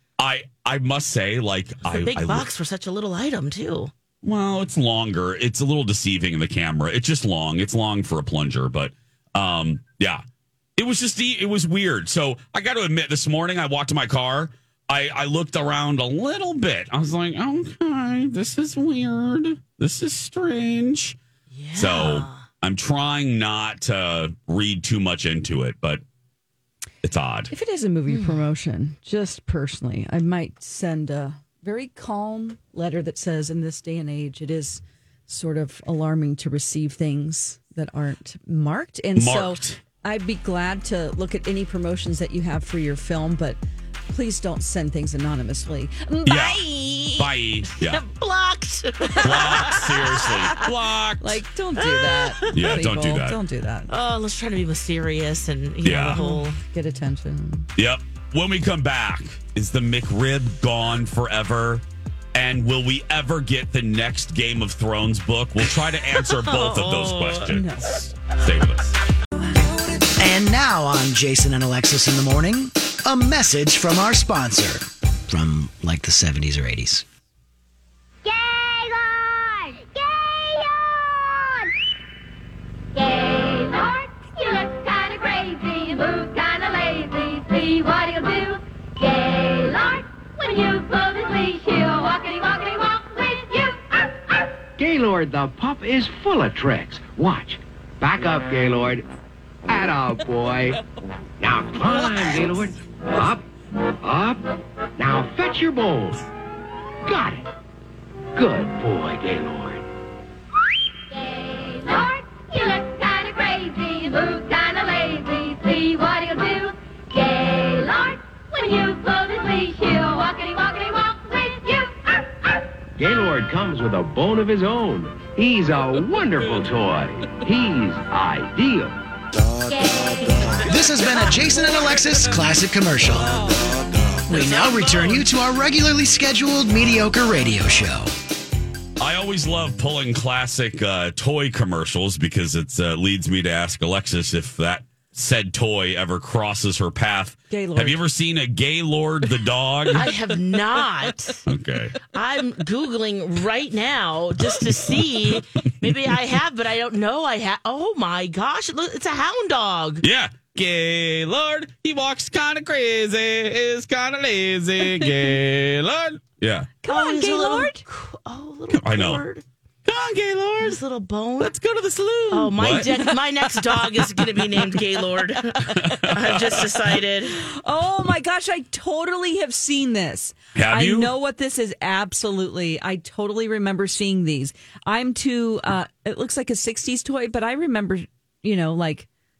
I I must say, like It's I, a big I lo- box for such a little item too. well, it's longer. It's a little deceiving in the camera. It's just long. It's long for a plunger, but um, yeah, it was just the, it was weird. So I got to admit, this morning I walked to my car. I I looked around a little bit. I was like, okay, this is weird. This is strange. So I'm trying not to read too much into it, but it's odd. If it is a movie promotion, just personally, I might send a very calm letter that says, in this day and age, it is sort of alarming to receive things that aren't marked. And so Marked. I'd be glad to look at any promotions that you have for your film, but please don't send things anonymously. Mm, Yeah. Bye. Yeah. Blocked. Blocked. Seriously. Blocked. Like, don't do that. Yeah, don't do people. that. Don't do that. Oh, let's try to be mysterious and you know, Yeah. the whole. Get attention. Yep. When we come back, is the McRib gone forever? And will we ever get the next Game of Thrones book? We'll try to answer both of those Oh, questions. Stay with us. And now on Jason and Alexis in the morning, a message from our sponsor from like the 70s or 80s. Gaylord, you look kind of crazy, you move kind of lazy. See what he'll do, Gaylord. When you pull his leash, he'll walkity walkity walk with you. Ah, Gaylord the pup is full of tricks. Watch. Back up, Gaylord. At all, boy. Now climb, Gaylord. Up, up. Now fetch your bowl. Got it. Good boy, Gaylord. Gaylord, you look kind of crazy, you move kind of lazy. See what he'll do, Gaylord. When you pull his leash, he'll walkity walkity walk with you. Ah, Gaylord comes with a bone of his own. He's a wonderful toy. He's ideal. This has been a Jason and Alexis classic commercial. We now return you to our regularly scheduled mediocre radio show. I always love pulling classic uh, toy commercials because it uh, leads me to ask Alexis if that said toy ever crosses her path. Gaylord. Have you ever seen a Gaylord the dog? I have not. Okay. I'm googling right now just to see. Maybe I have, but I don't know. I have. Oh my gosh! Look, it's a hound dog. Yeah. Gaylord, he walks kind of crazy, is kind of lazy. Gaylord. Yeah. Come on, Gaylord. oh, I know. Come on, Gaylord. His little bone. Let's go to the saloon. Oh, my What? de- my next dog is going to be named Gaylord. I've just decided. Oh my gosh, I totally have seen this. Have I you? know what this is. Absolutely. I totally remember seeing these. I'm too, uh, it looks like a 60s toy, but I remember, you know, like